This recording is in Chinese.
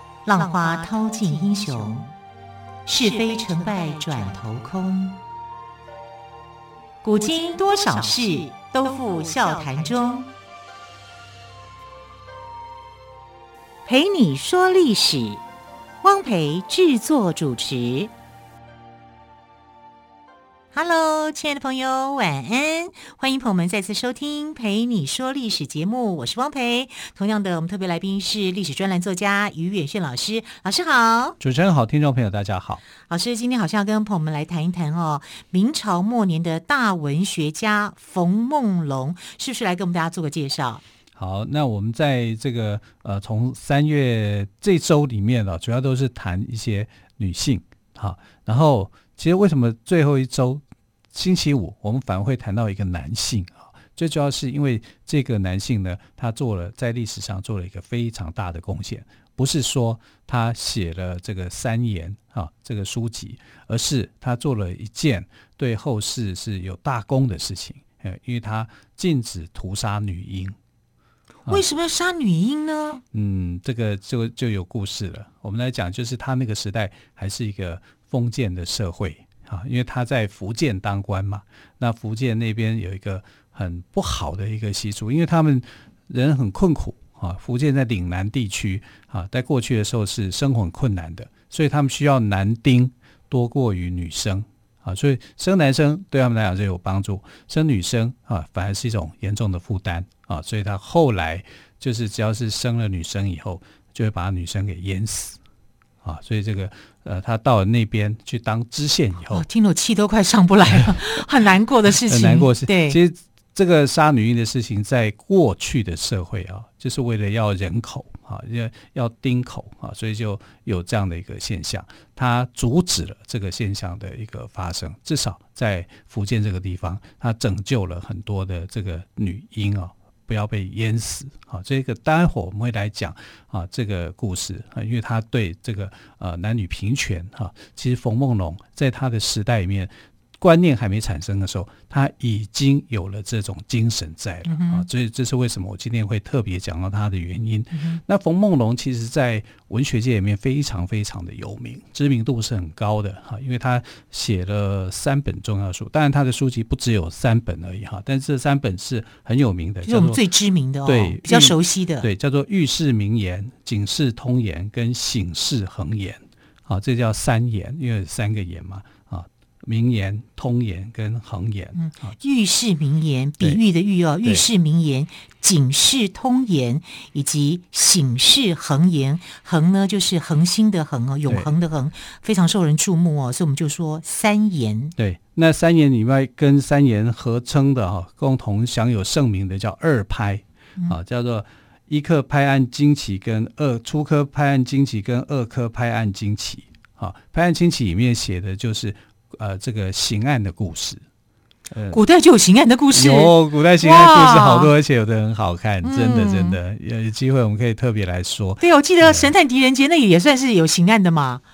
浪花淘尽英雄。是非成败转头空。古今多少事，都付笑谈中。陪你说历史，汪培制作主持。Hello，亲爱的朋友，晚安！欢迎朋友们再次收听《陪你说历史》节目，我是汪培。同样的，我们特别来宾是历史专栏作家于远炫老师，老师好。主持人好，听众朋友大家好。老师今天好像要跟朋友们来谈一谈哦，明朝末年的大文学家冯梦龙，是不是来给我们大家做个介绍？好，那我们在这个呃，从三月这周里面呢、哦，主要都是谈一些女性，好，然后。其实为什么最后一周星期五我们反而会谈到一个男性啊？最主要是因为这个男性呢，他做了在历史上做了一个非常大的贡献，不是说他写了这个三言啊这个书籍，而是他做了一件对后世是有大功的事情。因为他禁止屠杀女婴。为什么要杀女婴呢？嗯，这个就就有故事了。我们来讲，就是他那个时代还是一个。封建的社会啊，因为他在福建当官嘛，那福建那边有一个很不好的一个习俗，因为他们人很困苦啊。福建在岭南地区啊，在过去的时候是生活很困难的，所以他们需要男丁多过于女生啊，所以生男生对他们来讲就有帮助，生女生啊反而是一种严重的负担啊。所以他后来就是只要是生了女生以后，就会把女生给淹死啊。所以这个。呃，他到了那边去当知县以后，哦、听我气都快上不来了，很难过的事情。很难过是，对。其实这个杀女婴的事情，在过去的社会啊，就是为了要人口啊，要要丁口啊，所以就有这样的一个现象。他阻止了这个现象的一个发生，至少在福建这个地方，他拯救了很多的这个女婴啊。不要被淹死啊！这个待会我们会来讲啊，这个故事啊，因为他对这个呃男女平权哈，其实冯梦龙在他的时代里面。观念还没产生的时候，他已经有了这种精神在了、嗯、啊，所以这是为什么我今天会特别讲到他的原因。嗯、那冯梦龙其实在文学界里面非常非常的有名，知名度是很高的哈，因为他写了三本重要书，当然他的书籍不只有三本而已哈，但是这三本是很有名的，是我们最知名的、哦，对，比较熟悉的，对，叫做《喻世名言》《警世通言》跟《醒世恒言》啊，这叫三言，因为有三个言嘛。明言、通言跟恒言，嗯，喻世明言，比喻的喻哦，喻世明言、警示通言以及醒世恒言，恒呢就是恒星的恒哦，永恒的恒，非常受人注目哦，所以我们就说三言。对，那三言里面跟三言合称的哈，共同享有盛名的叫二拍啊，嗯、叫做一科拍案惊奇跟二初科拍案惊奇跟二科拍案惊奇啊，拍案惊奇里面写的就是。呃，这个刑案的故事，呃，古代就有刑案的故事，有古代刑案故事好多，而且有的很好看，真的真的，有机会我们可以特别来说。对，我记得《神探狄仁杰》那个也算是有刑案的嘛。